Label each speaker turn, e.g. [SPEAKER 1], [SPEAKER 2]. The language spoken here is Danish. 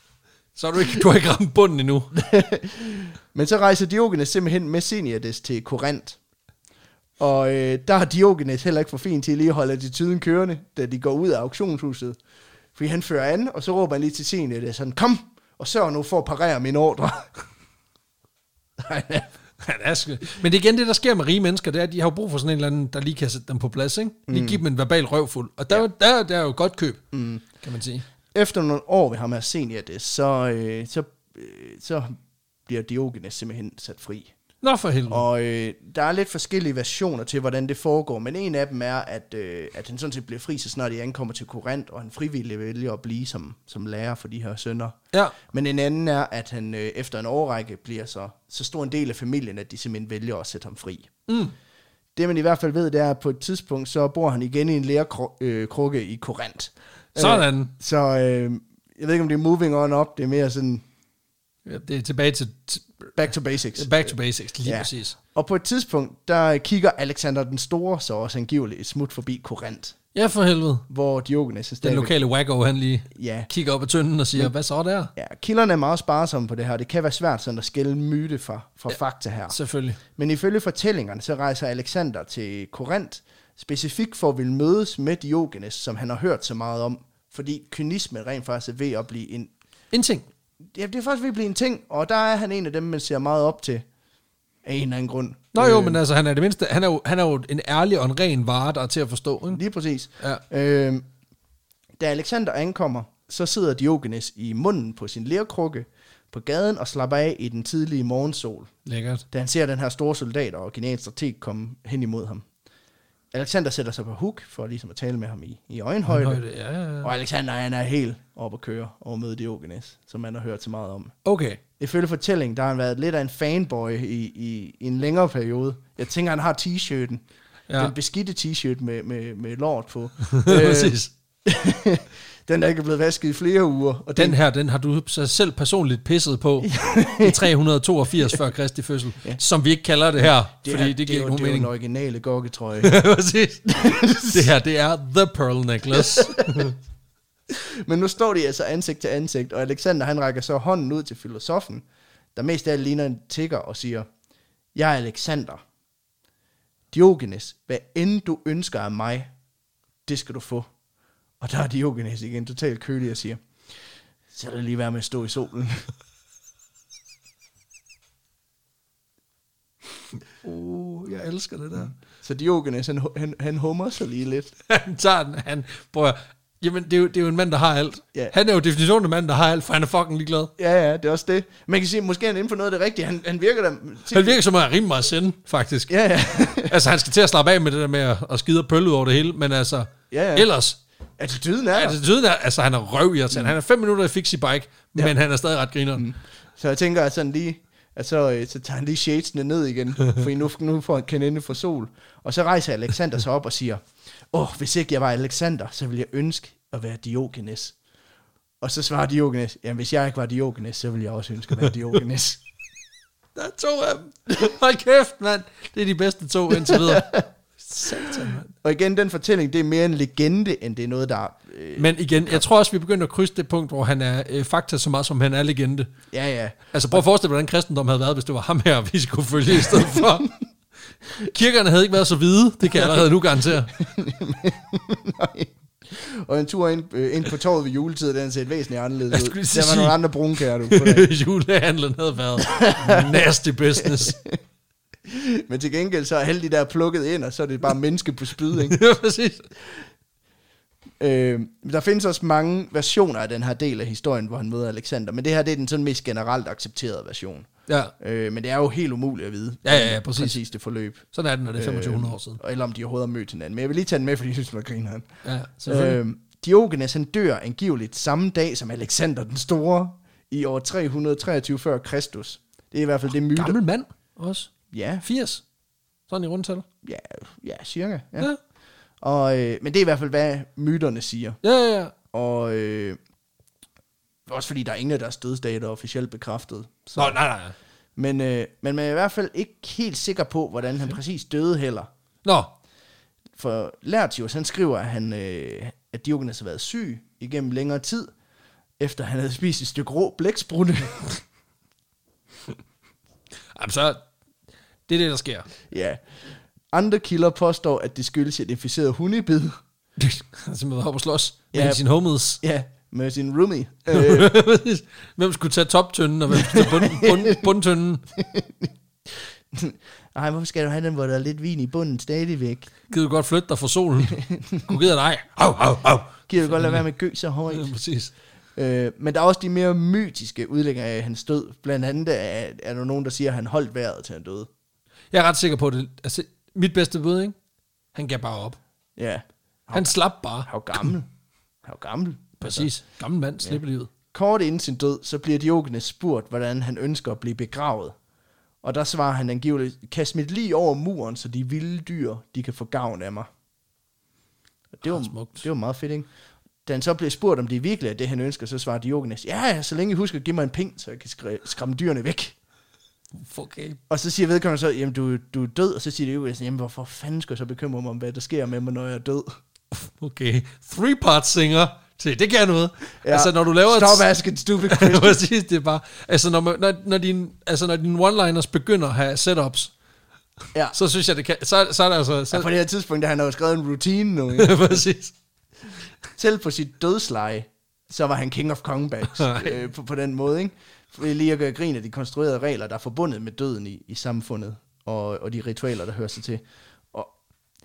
[SPEAKER 1] Så har du ikke, du har ikke ramt bunden endnu.
[SPEAKER 2] Men så rejser Diogenes simpelthen med Seniades til Korinth. Og øh, der har Diogenes heller ikke for fint til lige at holde attituden kørende, da de går ud af auktionshuset. Fordi han fører an, og så råber han lige til Seniades, sådan, kom, og sørg nu for at parere min ordre. Han er-
[SPEAKER 1] Han er sk- Men det er igen det, der sker med rige mennesker, det er, at de har jo brug for sådan en eller anden, der lige kan sætte dem på plads, ikke? Lige give dem en verbal røvfuld. Og der, ja. der, der er jo godt køb, mm. kan man sige.
[SPEAKER 2] Efter nogle år ved ham her Seniades, så, øh, så, øh, så bliver Diogenes simpelthen sat fri.
[SPEAKER 1] Nå for helvede. Og,
[SPEAKER 2] Og øh, der er lidt forskellige versioner til, hvordan det foregår, men en af dem er, at, øh, at han sådan set bliver fri, så snart de ankommer til Korinth, og han frivilligt vælger at blive som, som lærer for de her sønner.
[SPEAKER 1] ja.
[SPEAKER 2] Men en anden er, at han øh, efter en årrække bliver så, så stor en del af familien, at de simpelthen vælger at sætte ham fri.
[SPEAKER 1] Mm.
[SPEAKER 2] Det man i hvert fald ved, det er, at på et tidspunkt, så bor han igen i en lærerkrukke i Korinth.
[SPEAKER 1] Sådan.
[SPEAKER 2] Så øh, jeg ved ikke, om det er moving on up, det er mere sådan
[SPEAKER 1] Ja, det er tilbage til, til
[SPEAKER 2] back to basics.
[SPEAKER 1] back to basics, lige
[SPEAKER 2] Ja.
[SPEAKER 1] ja. præcis.
[SPEAKER 2] Og på et tidspunkt, der kigger Alexander den Store så også angiveligt et smut forbi Korinth,
[SPEAKER 1] Ja for helvede.
[SPEAKER 2] hvor Diogenes er
[SPEAKER 1] Den
[SPEAKER 2] stadigvæk...
[SPEAKER 1] lokale wacko, han lige
[SPEAKER 2] Ja.
[SPEAKER 1] kigger op ad tynden og siger, hvad så der?
[SPEAKER 2] Ja, kilderne er meget sparsomme på det her, og det kan være svært sådan at skille myte fra, fra ja. fakta her.
[SPEAKER 1] Selvfølgelig.
[SPEAKER 2] Men ifølge fortællingerne, så rejser Alexander til Korinth, specifikt for at ville mødes med Diogenes, som han har hørt så meget om, fordi kynisme rent faktisk er ved at blive en...
[SPEAKER 1] En ting.
[SPEAKER 2] Ja, det er faktisk ved at blive en ting, og der er han en af dem, man ser meget op til. af en eller anden grund. Øh,
[SPEAKER 1] Nå jo, men altså, han er det mindste, han er jo, han er jo en ærlig og en ren vare, der er til at forstå. Ikke?
[SPEAKER 2] Lige præcis.
[SPEAKER 1] Ja.
[SPEAKER 2] Øhm, da Alexander ankommer, så sidder Diogenes i munden på sin lerkrukke på gaden og slapper af i den tidlige morgensol,
[SPEAKER 1] Lækkert.
[SPEAKER 2] da han ser den her store soldat og genial strateg komme hen imod ham. Alexander sætter sig på huk for ligesom at tale med ham i, i øjenhøjde,
[SPEAKER 1] Højde, ja, ja, ja.
[SPEAKER 2] og Alexander han er helt oppe at køre over møde Diogenes, som man har hørt så meget om.
[SPEAKER 1] Okay.
[SPEAKER 2] Ifølge fortællingen, der har han været lidt af en fanboy i, i, i en længere periode. Jeg tænker, han har t-shirten. Ja.
[SPEAKER 1] Ja.
[SPEAKER 2] Den beskidte t-shirt med, med, med lort på. Øh,
[SPEAKER 1] Præcis.
[SPEAKER 2] den er ikke blevet vasket i flere uger. Og
[SPEAKER 1] Den her, den har du så selv personligt pisset på i 382 før Kristi fødsel, ja. som vi ikke kalder det her, det fordi
[SPEAKER 2] er-
[SPEAKER 1] det, det giver
[SPEAKER 2] er jo-
[SPEAKER 1] ikke nogen
[SPEAKER 2] Det er jo
[SPEAKER 1] mening.
[SPEAKER 2] den originale gokketrøje.
[SPEAKER 1] Præcis. det her, det er The Pearl Necklace.
[SPEAKER 2] Men nu står de altså ansigt til ansigt, og Alexander han rækker så hånden ud til filosofen, der mest af alt ligner en tigger og siger, jeg er Alexander. Diogenes, hvad end du ønsker af mig, det skal du få. Og der er Diogenes igen totalt kølig og siger, så er det lige være med at stå i solen.
[SPEAKER 1] Uh, jeg elsker det der.
[SPEAKER 2] Så Diogenes, han, han, han hummer sig lige lidt.
[SPEAKER 1] Han tager den, han prøver. Jamen, det er, jo, det er jo en mand, der har alt.
[SPEAKER 2] Ja.
[SPEAKER 1] Han er jo definitionen af mand, der har alt, for han er fucking ligeglad.
[SPEAKER 2] Ja, ja, det er også det. Man kan sige, måske er han inde for noget af det rigtige. Han, han virker da...
[SPEAKER 1] Han virker som om, han er rimelig meget sende, faktisk.
[SPEAKER 2] Ja, ja.
[SPEAKER 1] Altså, han skal til at slappe af med det der med at, at skide og pølle ud over det hele, men altså,
[SPEAKER 2] Ja, ja.
[SPEAKER 1] ellers,
[SPEAKER 2] Attituden er der.
[SPEAKER 1] altså, tydeligt, altså, han er røv i mm. Han er fem minutter i fix i bike, ja. men han er stadig ret griner. Mm.
[SPEAKER 2] Så jeg tænker, at sådan lige, at så, øh, så tager han lige shadesene ned igen, for nu, nu får han kendende for sol. Og så rejser Alexander sig op og siger, åh, oh, hvis ikke jeg var Alexander, så ville jeg ønske at være Diogenes. Og så svarer Diogenes, jamen hvis jeg ikke var Diogenes, så ville jeg også ønske at være Diogenes.
[SPEAKER 1] Der er to af dem. Hold kæft, mand. Det er de bedste to indtil videre. Satan, mand.
[SPEAKER 2] og igen, den fortælling, det er mere en legende, end det er noget, der... Øh,
[SPEAKER 1] Men igen, jeg tror også, vi begynder at krydse det punkt, hvor han er øh, fakta så meget, som han er legende.
[SPEAKER 2] ja, ja.
[SPEAKER 1] Altså prøv at forestille dig, hvordan kristendom havde været, hvis det var ham her, vi skulle følge i stedet for. Kirkerne havde ikke været så hvide, det kan jeg allerede nu garantere.
[SPEAKER 2] Nej. Og en tur ind, øh, ind på torvet ved juletid, den set væsentligt anderledes
[SPEAKER 1] Jeg
[SPEAKER 2] ud.
[SPEAKER 1] skulle lige
[SPEAKER 2] Der var
[SPEAKER 1] sige-
[SPEAKER 2] nogle andre brunkager, du. på den.
[SPEAKER 1] Julehandlen havde været nasty business.
[SPEAKER 2] Men til gengæld, så er alle de der plukket ind, og så er det bare menneske på spyd, ikke?
[SPEAKER 1] Ja, præcis.
[SPEAKER 2] Øh, der findes også mange versioner af den her del af historien, hvor han møder Alexander, men det her det er den sådan mest generelt accepterede version.
[SPEAKER 1] Ja,
[SPEAKER 2] Øh, men det er jo helt umuligt at vide,
[SPEAKER 1] Ja, ja, ja,
[SPEAKER 2] hvordan
[SPEAKER 1] præcis.
[SPEAKER 2] præcis det forløb.
[SPEAKER 1] sådan er den, når
[SPEAKER 2] Øh,
[SPEAKER 1] det er 2500 år siden.
[SPEAKER 2] Og eller om de overhovedet har mødt hinanden. Men jeg vil lige tage den med, fordi jeg synes, det var grineren.
[SPEAKER 1] Ja, selvfølgelig.
[SPEAKER 2] Øh, Diogenes han dør angiveligt samme dag som Alexander den Store i år 323 før Kristus. Det er i hvert fald det myte.
[SPEAKER 1] Gammel mand også.
[SPEAKER 2] Ja,
[SPEAKER 1] 80. Sådan i rundtal.
[SPEAKER 2] ja, ja, cirka. Ja.
[SPEAKER 1] Ja.
[SPEAKER 2] Og, øh, men det er i hvert fald, hvad myterne siger.
[SPEAKER 1] Ja, ja, ja.
[SPEAKER 2] Og øh, også fordi der er ingen af deres dødsdage, der er officielt bekræftet. Så.
[SPEAKER 1] Nå, nej, nej.
[SPEAKER 2] Men, øh, men man er i hvert fald ikke helt sikker på, hvordan han præcis døde heller.
[SPEAKER 1] Nå,
[SPEAKER 2] For Lertius, han skriver, at, han, øh, at Diogenes har været syg igennem længere tid, efter han havde spist et stykke rå blæksprutte.
[SPEAKER 1] Jamen, så det er det, der sker.
[SPEAKER 2] ja. Andre kilder påstår, at det skyldes et inficeret hundebid.
[SPEAKER 1] Så man op og slås med
[SPEAKER 2] Ja.
[SPEAKER 1] ja. sine homies.
[SPEAKER 2] Ja, med sin roomie. Øh,
[SPEAKER 1] hvem skulle tage toptønden, og hvem skulle tage bund, bund, bundtønden?
[SPEAKER 2] Ej, hvorfor skal du have den, hvor der er lidt vin i bunden stadigvæk?
[SPEAKER 1] Gider du godt flytte dig fra solen? Kunne give dig? Au, au, au.
[SPEAKER 2] Giver du godt lade være med at gø så højt?
[SPEAKER 1] Ja, præcis.
[SPEAKER 2] Øh, men der er også de mere mytiske udlægninger af hans død. Blandt andet er, er der nogen, der siger, at han holdt vejret til han døde.
[SPEAKER 1] Jeg er ret sikker på det. Altså, mit bedste bud, ikke? Han gav bare op.
[SPEAKER 2] Ja.
[SPEAKER 1] Han slap bare.
[SPEAKER 2] Han var gammel. Han var gammel. Altså,
[SPEAKER 1] Præcis. Gammel mand, slipper livet.
[SPEAKER 2] Kort inden sin død, så bliver Diogenes spurgt, hvordan han ønsker at blive begravet. Og der svarer han angiveligt, kast mit lige over muren, så de vilde dyr, de kan få gavn af mig. Og det var,
[SPEAKER 1] Ah, smukt.
[SPEAKER 2] det var meget fedt, ikke? Da han så bliver spurgt, om det virkelig er det, han ønsker, så svarer Diogenes, ja, ja, så længe I husker at give mig en penge, så jeg kan skræ- skræmme dyrene væk.
[SPEAKER 1] Okay.
[SPEAKER 2] Og så siger vedkommende så, jamen du, du er død, og så siger det jo, jamen hvorfor fanden skal jeg så bekymre mig om, hvad der sker med mig, når jeg er død?
[SPEAKER 1] Okay. Three part singer. Se, det kan noget. Ja. Altså, når du laver et-
[SPEAKER 2] Stop asking stupid
[SPEAKER 1] Ja,
[SPEAKER 2] questions.
[SPEAKER 1] præcis, det er bare... Altså, når, man, når, når, din, altså, når dine one-liners begynder at have setups,
[SPEAKER 2] ja.
[SPEAKER 1] så synes jeg, det kan... Så, så er der altså...
[SPEAKER 2] Så på
[SPEAKER 1] Så,
[SPEAKER 2] det her tidspunkt, der han har jo skrevet en routine nu. ikke?
[SPEAKER 1] præcis.
[SPEAKER 2] Selv på sit dødsleje, så var han king of comebacks øh, på, på den måde, ikke? Fordi lige at gøre grin af de konstruerede regler, der er forbundet med døden i, i samfundet, og, og de ritualer, der hører sig til. Og,